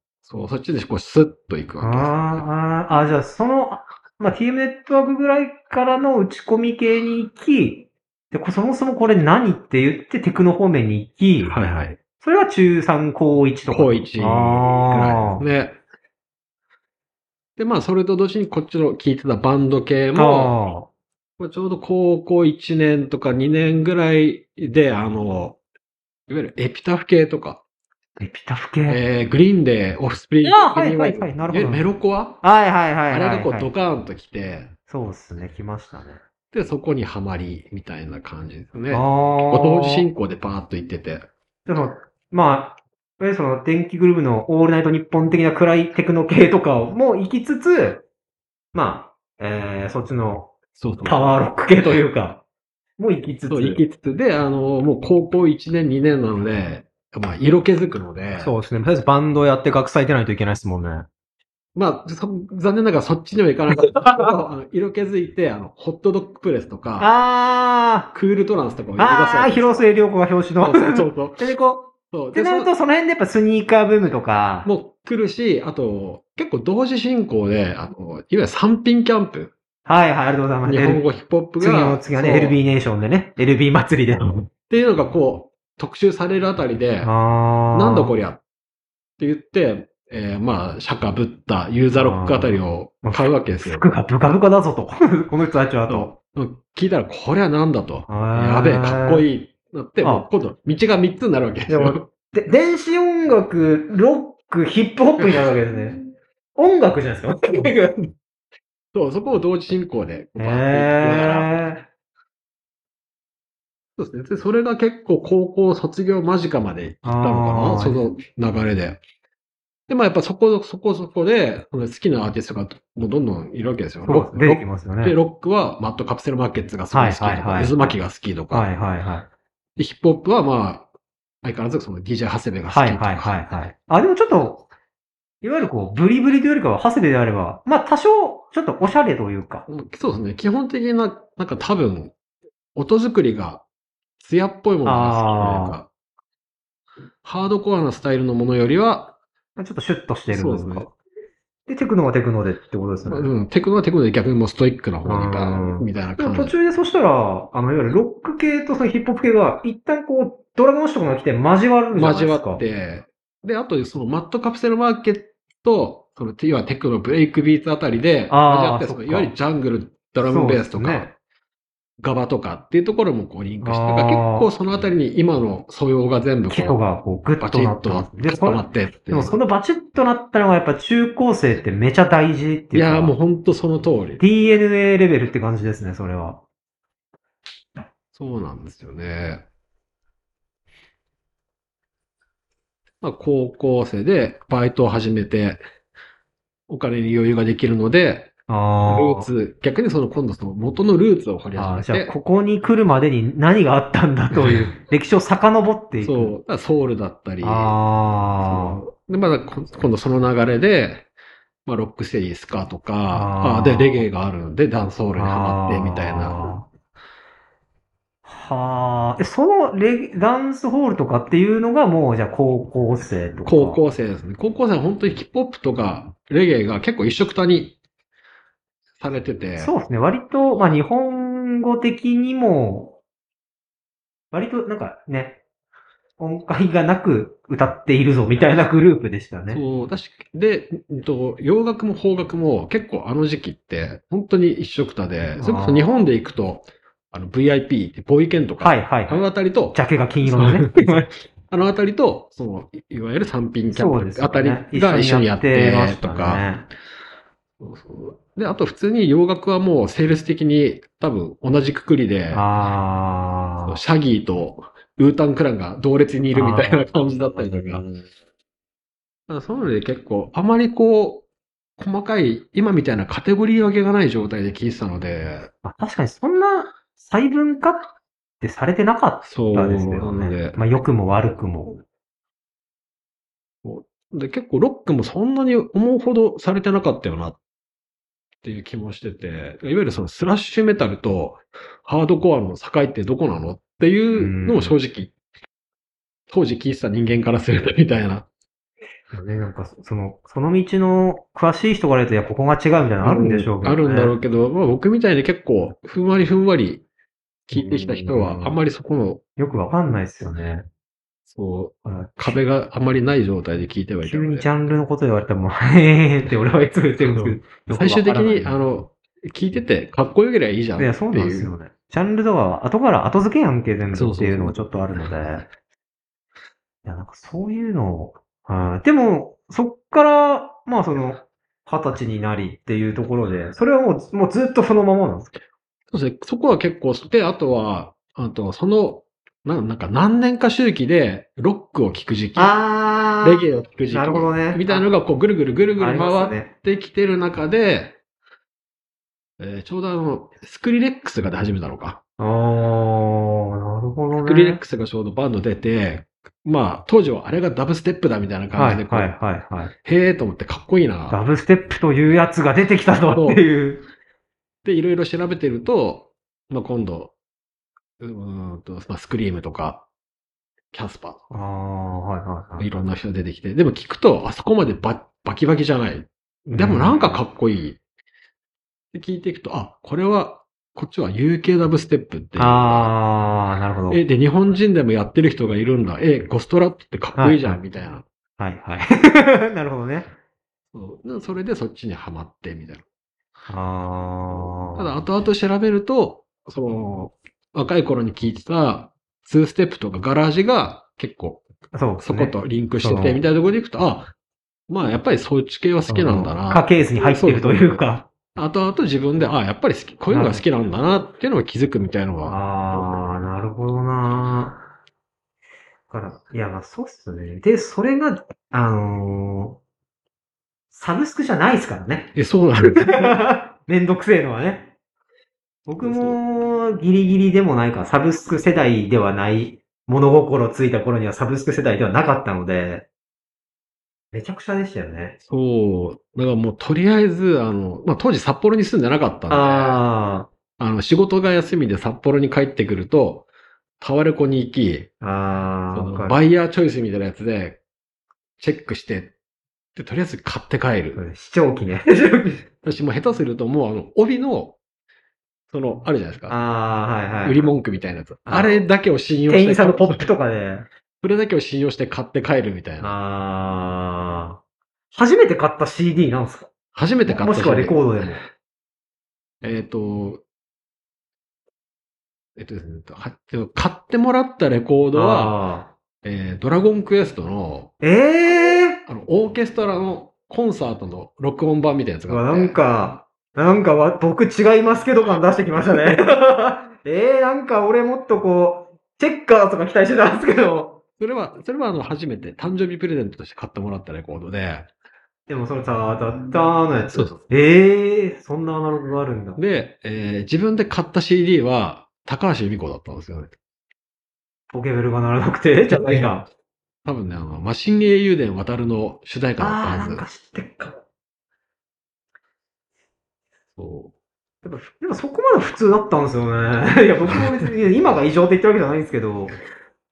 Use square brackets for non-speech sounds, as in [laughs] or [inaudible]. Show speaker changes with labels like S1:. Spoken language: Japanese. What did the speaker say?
S1: そう、そっちでこうスッと行く
S2: あ
S1: わけです。
S2: ーあー、あ、じゃあ、その、まあ、TM ネットワークぐらいからの打ち込み系に行き、で、こそもそもこれ何って言ってテクノ方面に行き、
S1: はいはい。
S2: それは中3、高1とか。
S1: 高1ぐ
S2: あ
S1: らいですね。で、まあ、それと同時にこっちの聴いてたバンド系
S2: ー
S1: も、
S2: あ
S1: まあ、ちょうど高校1年とか2年ぐらいで、あの、いわゆるエピタフ系とか、
S2: ー。エピタフ系。
S1: えー、グリーンデー、オフスプリング、
S2: あーはい
S1: ペニーワイズ
S2: はいはいなるほど
S1: わゆメロコア、
S2: はいはいはいはい、はい。
S1: あれがこうドカーンと来て、
S2: そうっすね、来ましたね。
S1: で、そこにはまり、みたいな感じですね。
S2: ああ
S1: こう同時進行でパーッと行ってて。
S2: でも、まあ、えその電気グループのオールナイト日本的な暗いテクノ系とかをもう行きつつ、まあ、えー、そっちの
S1: そうそう。
S2: パワーロック系というか、もう行きつつ。
S1: そう、行きつつ。で、あの、もう高校1年、2年なので、まあ、色気づくので、
S2: うですね。とりあえずバンドやって学祭出ないといけないですもんね。
S1: まあ、そ残念ながらそっちにはいかなかった
S2: [laughs]
S1: けどあの色気づいて、あの、ホットドッグプレスとか、
S2: あ
S1: クールトランスとかを
S2: ー、
S1: 出す
S2: あー、広末涼子が表紙の。
S1: そうそうそう。
S2: で、こ
S1: そう
S2: う、って
S1: で
S2: なる
S1: そ
S2: と、その辺でやっぱスニーカーブームとか、
S1: もう来るし、あと、結構同時進行で、あの、いわゆる三品キャンプ。
S2: はいはい、ありがとうございます。
S1: 日本語ヒップホップ
S2: 次
S1: が、
S2: の次はね、
S1: そう
S2: LB ネーションでね、LB 祭りで。
S1: っていうのがこう、特集されるあたりで、
S2: ああ。
S1: なんだこ
S2: れ。
S1: りゃって言って、えーまあ、釈迦、ブッダ、ユーザーロックあたりを買うわけですよ。
S2: 服がブカブカだぞと。 [laughs] この人たちはと。
S1: うん聞いたら、これはなんだと。や
S2: や
S1: べえ、かっこ
S2: い。
S1: いい。なって、
S2: あ
S1: もう今度、道が3つになるわけです
S2: でも
S1: よ。
S2: で、電子音楽、ロック、ヒップホップになるわけですね。音楽じゃないですか。 [laughs]
S1: [laughs] そう、そこを同時進行で、
S2: へ
S1: バーっていきながら
S2: え。
S1: そうですね。で、それが結構高校卒業間近まで行ったの
S2: あー
S1: かなその流れで。で、まあやっぱそこ、そこそこで、その好きなアーティストがもうどんどんいるわけですよ。ロック
S2: 出てきますよね。
S1: で、ロックはマットカプセルマーケッツがすごい好きと
S2: はいはい
S1: か、
S2: はい
S1: 渦巻きが好きとか、
S2: はいはいはい。
S1: でヒップホップはまあ、相変わらずその DJ 長谷部が好
S2: は
S1: き
S2: い
S1: とか、
S2: はいはいはい。あ、でもちょっと、いわゆるこう、ブリブリというよりかは、長谷部であれば、まあ多少、ちょっとおしゃれというか。
S1: うんそうですね。基本的な、なんか多分、音作りが艶っぽいものが好きというか、ハードコアなスタイルのものよりは、
S2: ちょっとシュッとしてる
S1: そ
S2: と
S1: う
S2: い
S1: です
S2: うか。
S1: ね
S2: で、テクノはテクノでってことです
S1: まあ
S2: ね。
S1: うん、テクノはテクノで逆にもうストイックな方にバー
S2: うん
S1: ンみたいな
S2: でも
S1: 感
S2: 途
S1: じ。
S2: 中でそしたら、あの、いわゆるロック系とそのヒップホップ系が、一旦こう、ドラゴン誌とかが来て交わるじゃないです
S1: 交
S2: か。
S1: わっ。て、で、あとそのマットカプセルマーケット、その、要はテクノ、ブレイクビーツあたりで、
S2: あー
S1: 交わって、そ
S2: そっ
S1: の
S2: か
S1: いわゆるジャングル、ドラムベースとか、
S2: そうですね
S1: ガバとかっていうところもこうリンクして、
S2: あー
S1: だから結構そのあたりに今の素養が全部こ
S2: 結構
S1: う、
S2: がこう、グッ
S1: バ
S2: と
S1: チ
S2: な
S1: ッ
S2: った
S1: となって、
S2: で
S1: ガッ
S2: そ
S1: と
S2: れ
S1: なってって
S2: で
S1: いう
S2: もそのバチッとなったのがやっぱ中高生ってめちゃ大事って
S1: い
S2: いうか。
S1: やーもうほんとその通り。
S2: DNA レベルって感じですね、それは。
S1: そうなんですよね。まあ、高校生でバイトを始めて、お金に余裕ができるので、ル
S2: ああ。
S1: ーツ、逆にその今度その元のルーツを掘り
S2: ああ、
S1: 始
S2: じゃ
S1: め
S2: あ、
S1: て、
S2: ここに来るまでに何があったんだという、歴史を遡っていく。
S1: そう、だからソウルだったり、
S2: あ
S1: そうで、まだこ今度その流れで、まあ、ロックステージスカとか、
S2: あー
S1: あで、レゲエがあるので、ダンスソー
S2: あ。
S1: ルにハマってみたいな。
S2: ああ。はあ。え、そのレギダンスホールとかっていうのがもう、じゃあ、高校生とか。
S1: 高校生ですね。高校生は本当にヒップホップとかレゲエが結構一色たにされてて、
S2: そうですね。割と、まあ、日本語的にも、割と、なんかね、音階がなく歌っているぞみたいなグループでしたね。
S1: そうだしで、うんと、洋楽も邦楽も結構あの時期って本当に一色たで、それこそ日本で行くと、あの VIP ってボーイケンとか、
S2: はいはい
S1: あの
S2: はい。
S1: あたりと
S2: ジ、ャケが金色の
S1: [laughs]
S2: ね。
S1: あのあたりと、その、いいわゆる三品キャンプあたりが一緒にやってとか、。そうそうで、あと普通に洋楽はもうセールス的に多分同じくくりで、
S2: ああ。
S1: シャギーとウータンクランが同列にいるみたいな感じだったりとか。ただそういうので結構、あまりこう、細かい、今みたいなカテゴリー分けがない状態で聞いてたので、
S2: まあ確かにそんな細分化ってされてなか
S1: そ
S2: ったです
S1: な
S2: よ
S1: ので
S2: ね。まあ良くも悪くも。
S1: で、結構ロックもそんなに思うほどされてなかったよなっていう気もしてて、いわゆるそのスラッシュメタルとハードコアの境ってどこなのっていうのも正直、当時聞いてた人間からするとみたいな。
S2: ね、なんかそその、その道の詳しい人から言うと、いや、ここが違うみたいなのあるんでしょうけど、ね
S1: あるんだろうけど、まあ、僕みたいに結構、ふんわりふんわり聞いてきた人
S2: う
S1: は、
S2: ん
S1: あんまりそこの、
S2: よくわかんないですよね。
S1: そう、
S2: だから
S1: 壁があんまりない状態で聞いてはいた
S2: 急
S1: の
S2: に
S1: で
S2: ジャンルのこと言われても、 [laughs] へーって俺はいつも言ってるんですけど。
S1: 最終的
S2: よ
S1: に、
S2: くわ
S1: あ
S2: からない
S1: の、聞いてて、かっこよければいいじゃ
S2: い
S1: んってい
S2: や、
S1: う。
S2: そうなんですよね。ジャンルとかは後から後付けやんけ全部っていうのがちょっとあるので。
S1: そうそうそう
S2: いや、なんかそういうのを、うんでも、そっから、まあその、二十歳になりっていうところで、それはもうもうずっとそのままなんですか
S1: そうですね。そこは結構、で、あとは、あと、その、ななんか何年か周期で、ロックを聞く時期、
S2: あ
S1: レゲエを聞く時期、
S2: なるほどね。
S1: みたいなのが、こう、ぐるぐるぐるぐ
S2: あ
S1: る
S2: ります
S1: 回っ
S2: ね。
S1: てきてる中で、えーちょうどあの、スクリレックスが出始めたのか。
S2: あー、なるほどね。
S1: スクリレックスがちょうどバンド出て、まあ、当時はあれがダブステップだみたいな
S2: は
S1: 感
S2: い
S1: じでこう、
S2: はいはいはい。
S1: へえと思ってかっこいいな
S2: ダブステップというやつが出てきたぞっていう。
S1: で、いろいろ調べてると、まあ、今度、うーんと、まあ、スクリームとか、キャスパーと
S2: あー、はいはい
S1: か、
S2: はい
S1: い。ろんな人出てきて、でも聞くと、あそこまでババキバキじゃない。でもなんかかっこいい。で聞いていくと、あ、これはこっちは UKW ステップっていう。
S2: あー、なるほど。
S1: え、で、日本人でもやってる人がいるんだ。え、ゴストラットってかっこいいじゃん、
S2: はい
S1: みたいな。
S2: はいはい。 [laughs] なるほどね。
S1: そうそれでそっちにはまって、みたいな。
S2: あー。
S1: ただ、後々調べると、その、若い頃に聞いてた、ツーステップとかガラージが結構
S2: そうです
S1: そ
S2: ね、
S1: ことリンクして
S2: そ
S1: て、
S2: の
S1: みたいなところでいくと、あ、まあやっぱりそっち系は好きなんだ
S2: 家
S1: な。
S2: 系図に入ってるというか。
S1: 後々自分で、あ、やっぱり好き、こういうのが好きなんだなっていうのを気づくみたいのは。
S2: ああ、なるほどな。だから、いや、まあそうっすよね。で、それが、あのーサブスクじゃないですから [laughs] ね。
S1: え、そうなんです。
S2: めんどくせえのはね。僕もギリギリでもないか、サブスク世代ではない、物心ついた頃にはサブスク世代ではなかったので、めちゃくちゃでしたよね。
S1: そう。だからもうとりあえず、あの、まあ当時札幌に住んでなかったんで、
S2: あ
S1: あの、仕事が休みで札幌に帰ってくると、タワレコに行き、
S2: あ、あ
S1: そ
S2: あ、
S1: の
S2: わか
S1: バ
S2: る
S1: イヤーチョイスみたいなやつで、チェックして、で、とりあえず買って帰る。
S2: 視聴器ね。
S1: [laughs] 私もう下手するともうあの、帯の、その、あるじゃないですか。
S2: ああ、はいはい。
S1: 売り文句みたいなやつ。
S2: あー
S1: あれだけを信用して。
S2: 店員さんのポップとかで。
S1: それだけを信用して買って帰るみたいな。
S2: ああ。初めて買った CD なんですか
S1: 初めて買った
S2: もしくはレコードでも。
S1: えっ、と、えっ、とですね、は買ってもらったレコードは、
S2: あ
S1: えードラゴンクエストの、
S2: ーええ
S1: あの、オーケストラのコンサートの録音版みたいなやつ
S2: ー、
S1: があ
S2: な
S1: って。
S2: んか、なんかわ僕違いますけど感出してきました
S1: [laughs]
S2: ね。ええー、なんか俺もっとこう、チェッカーとか期待してたんですけど。
S1: それは、それはあの、初めて誕生日プレゼントとして買ってもらったレコードで、
S2: でもそのさ、だったーのやつ。
S1: そうそう
S2: ええー、そんなアナログがあるんだ。
S1: で、えー自分で買った CD は、高橋由美子だったんですよね。
S2: ポケベルが鳴らなくて、じゃないか。
S1: 多分ね、あの、マシン英雄伝渡るの主題歌だった
S2: ああ、
S1: は
S2: なん
S1: ず
S2: か。知ってっかも。
S1: そう
S2: やっぱでもそこまで普通だったんですよね。い [laughs] や、僕も別に今が異常って言ってるわけじゃないんですけど。